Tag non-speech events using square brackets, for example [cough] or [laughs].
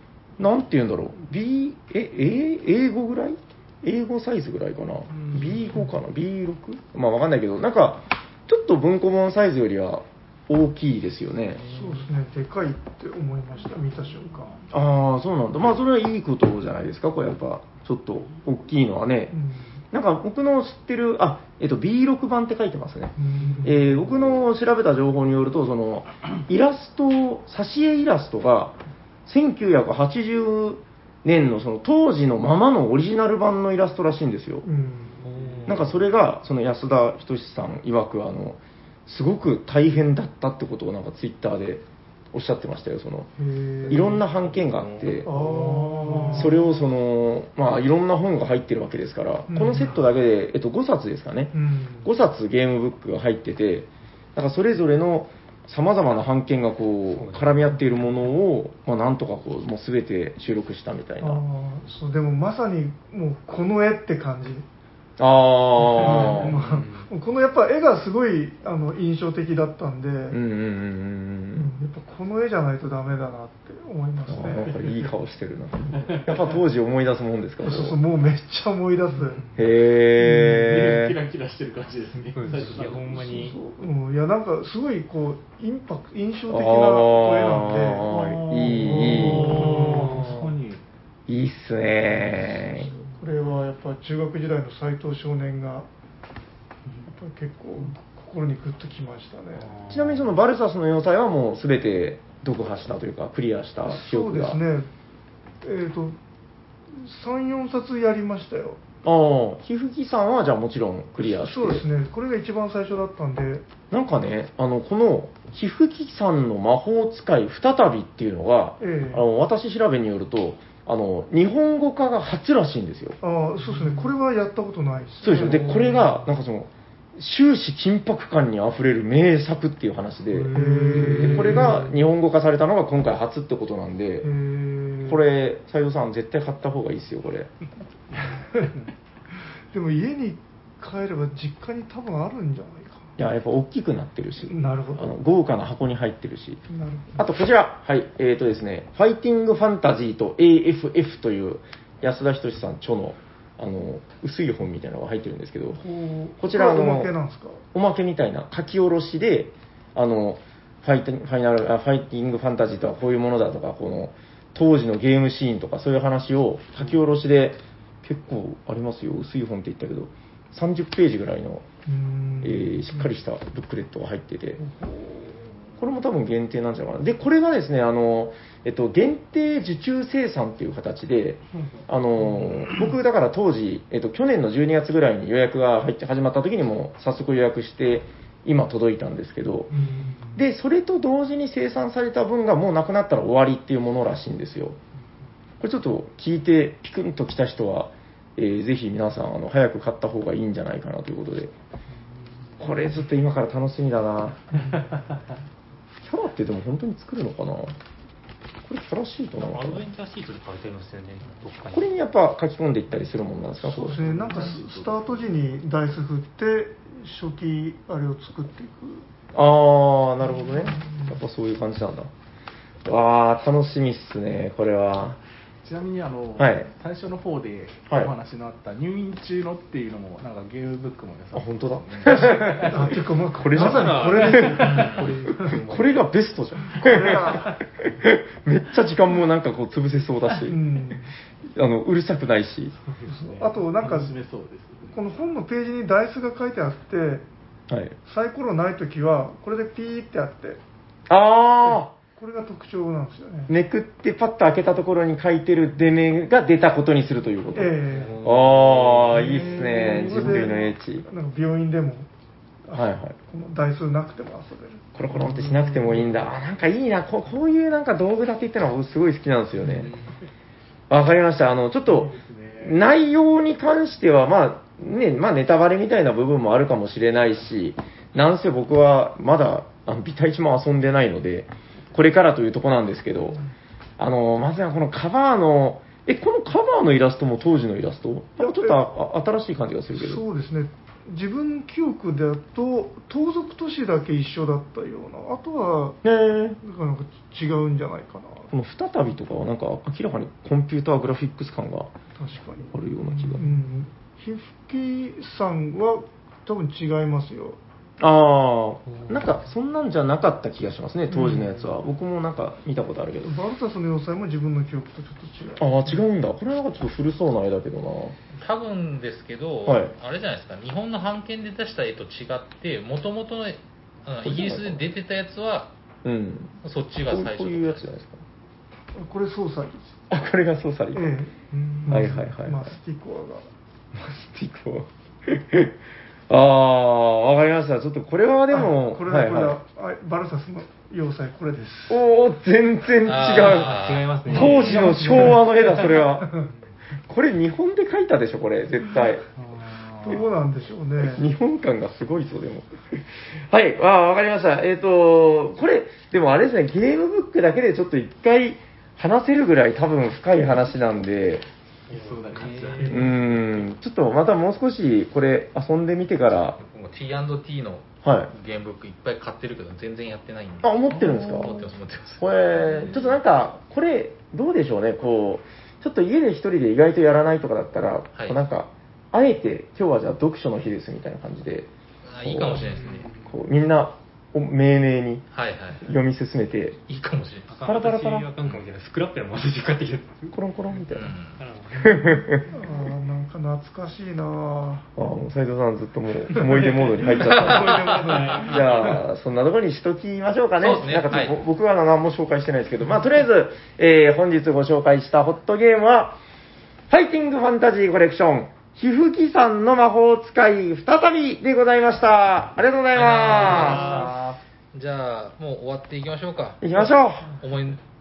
なんて言うんだろう。B、え、え英語ぐらい英語サイズぐらいかな。ん B5 かな ?B6? まあわかんないけど、なんか、ちょっと文庫本サイズよりは大きいですよね。えそうですねでかいって思いました見た瞬間ああ、そうなんだ。まあそれはいいことじゃないですか、これやっぱ。ちょっと、大きいのはねう。んなんか僕の知ってる、あ、えっと B6 版って書いてますね。うんえー僕の調べた情報によると、そのイラスト、挿絵イラストが、1980年のその当時のままのオリジナル版のイラストらしいんですよ。うんなんかそれが、その安田仁さん曰く、あの、すごく大変だったってことをなんかツイッターでおっしゃってましたよ。その、へえいろんな版権があって、ああそれをその、まあいろんな本が入ってるわけですから、こうんのセットだけで、えっと5冊ですかね。うん5冊ゲームブックが入ってて、なんかそれぞれのさまざまな版権がこう絡み合っているものを、まあ、なんとかこうもう全て収録したみたいあな。ーそうでもまさにもうこの絵って感じあうんあ。もうこのやっぱ絵がすごいあの印象的だったんで、うんうんうんうんうん。やっぱこの絵じゃないとダメだなって思いあますーなんかねいい顔してるな。やっぱ当時思い出すもんですかそうそうもうめっちゃ思い出す、へえ。キラしてる感じですね。いやほんまにうん、いやなんかすごいこうインパク印象的なあ絵なんでーい確かにい、いいっすね。これはやっぱ中学時代の斎藤少年がやっぱ結構心にグッときましたねちなみにそのバルサスの要塞はもう全て読破したというか、クリアした記そう憶でが。すねえっ、と34冊やりましたよああ、ひふきさんはじゃあもちろんクリアして。そうですねこれが一番最初だったんでなんかね、あの、この、ひふきさんの魔法使い再びっていうのが、ええあの、私調べによると、あの、日本語化が初らしいんですよ。ああそうですねこれはやったことないですそうねでしょ。で、これが、なんかその、終始緊迫感にあふれる名作っていう話で、へえでこれが日本語化されたのが今回初ってことなんで、へえこれ、斉藤さん絶対買った方がいいですよ、これ。 [laughs] でも家に帰れば実家に多分あるんじゃないかいや、やっぱ大きくなってるし、なるほあどの豪華な箱に入ってるし、なるあとこちら、はい、えーとですね、ファイティングファンタジーと AFF という安田仁さん著のあの薄い本みたいなのが入ってるんですけど、ほどこちらこあれはのおまけなんですかおまけみたいな書き下ろしで、あのファイティンファイナルあファイティングファンタジーとはこういうものだとか、この当時のゲームシーンとかそういう話を書き下ろしで、結構ありますよ、薄い本って言ったけど、30ページぐらいの、うーんえーしっかりしたブックレットが入ってて。これも多分限定なんじゃないかな。で、これがですね、あの、えっと、限定受注生産っていう形で、あの、僕、だから当時、えっと、去年の12月ぐらいに予約が入って始まった時にも、早速予約して、今届いたんですけどう、んで、それと同時に生産された分がもうなくなったら終わりっていうものらしいんですよ。これちょっと聞いて、ピクンと来た人は、えーぜひ皆さん、あの、早く買った方がいいんじゃないかなということで、これちょっと今から楽しみだ [laughs] な。キャラってでも本当に作るのかなこれキャラシートなアのかドベなンチャーシートで書いてありますよね、どっかに。これにやっぱ書き込んでいったりするもんなんですかそうですねなんかススタート時にダイス振って初期あれを作っ [laughs] ていくああ、なるほどね。やっぱそういう感じなんだ。わあ、楽しみっすね、これ [laughs] は。ちなみにあの、はい最初の方でおはい話のあった入院中のっていうのもなんかゲームブックもねあ、本当だ。あてかまあこれじゃんまさにこ [laughs] れですよこれがベストじゃん。めっちゃ時間もなんかこう潰せそうだし、 [laughs] うんあの、うるさくないし。あとなんか楽しめそうですねこの本のページにダイスが書いてあってはい。サイコロない時はこれでピーってあってああこれが特徴なんですよね。めくってパッと開けたところに書いてる出目が出たことにするということ。ええああ、いいっすね。人これ類での英知。なんか病院でも、はいはい。この台数なくても遊べる。コロコロンってしなくてもいいんだ。あ、なんかいいな。こうこういうなんか道具立てってのは僕すごい好きなんですよね。わかりました。あの、ちょっと、内容に関しては、まあ、ね、まあネタバレみたいな部分もあるかもしれないし、なんせ僕はまだ、あの、ビタ一も遊んでないので、これからというとこなんですけど、あの、まずはこのカバーの、え、このカバーのイラストも当時のイラストなんかちょっとああ新しい感じがするけど。そうですね。自分記憶だと、盗賊都市だけ一緒だったような、あとは、ねえなんかなんか違うんじゃないかな。この再びとかはなんか明らかにコンピューターグラフィックス感が確かに。あるような気が。うん。ひふきさんは多分違いますよ。ああ、なんかそんなんじゃなかった気がしますね、当時のやつは。僕もなんか見たことあるけど。バルタスの要塞も自分の記憶とちょっと違う。ああ、違うんだ。これはなんかちょっと古そうな絵だけどな。多分ですけど、はいあれじゃないですか日本の版権で出した絵と違ってもともとイギリスで出てたやつはうん。そっちがこ最初うこういうやつじゃないですか。これ操作です。あ、これがソーサリー。 [laughs] ええ。はいはいはいはいマスティコアが。マスティコア。ああ、わかりました。ちょっとこれはでも、あこれはだいこれだ、はい。あバルサスの要塞これですおお、全然違う。あー違いますね当時の昭和の絵だ、それは。これ日本で描いたでしょ、これ、絶対。どうなんでしょうね日本感がすごいぞ、でも。 [laughs] はい、わあわかりました。えっ、と、これ、でもあれですね、ゲームブックだけでちょっと一回話せるぐらい多分深い話なんで、そうだねうーん、ちょっとまたもう少しこれ遊んでみてから、もう T&T のはい。ゲームブックいっぱい買ってるけど全然やってないんであ、思ってるんですか持ってます持ってますこれ、ちょっとなんか、これ、どうでしょうね、こう、ちょっと家で一人で意外とやらないとかだったら、はいこうなんか、あえて今日はじゃあ読書の日ですみたいな感じで、あいいかもしれないですねこうみんなを命名にはいはい読み進めて、いいかもしれないパラパラパラ私あかんかもしれない。スクラップやもん、私買ってきた。コロンコロンみたいな。うん [laughs] あーなんか懐かしい [laughs] なぁあもう斉藤さんずっともう思い出モードに入っち [laughs] ゃった。じゃあ、そんなところにしときましょうかね。そうですねなんかちょっとはい僕は何も紹介してないですけど、まあとりあえず、えー本日ご紹介したホットゲームは、ファイティングファンタジーコレクション、ひふきさんの魔法使い再びでございました。ありがとうございまじゃあもう終わっていきましょうかす。行きましょう。思い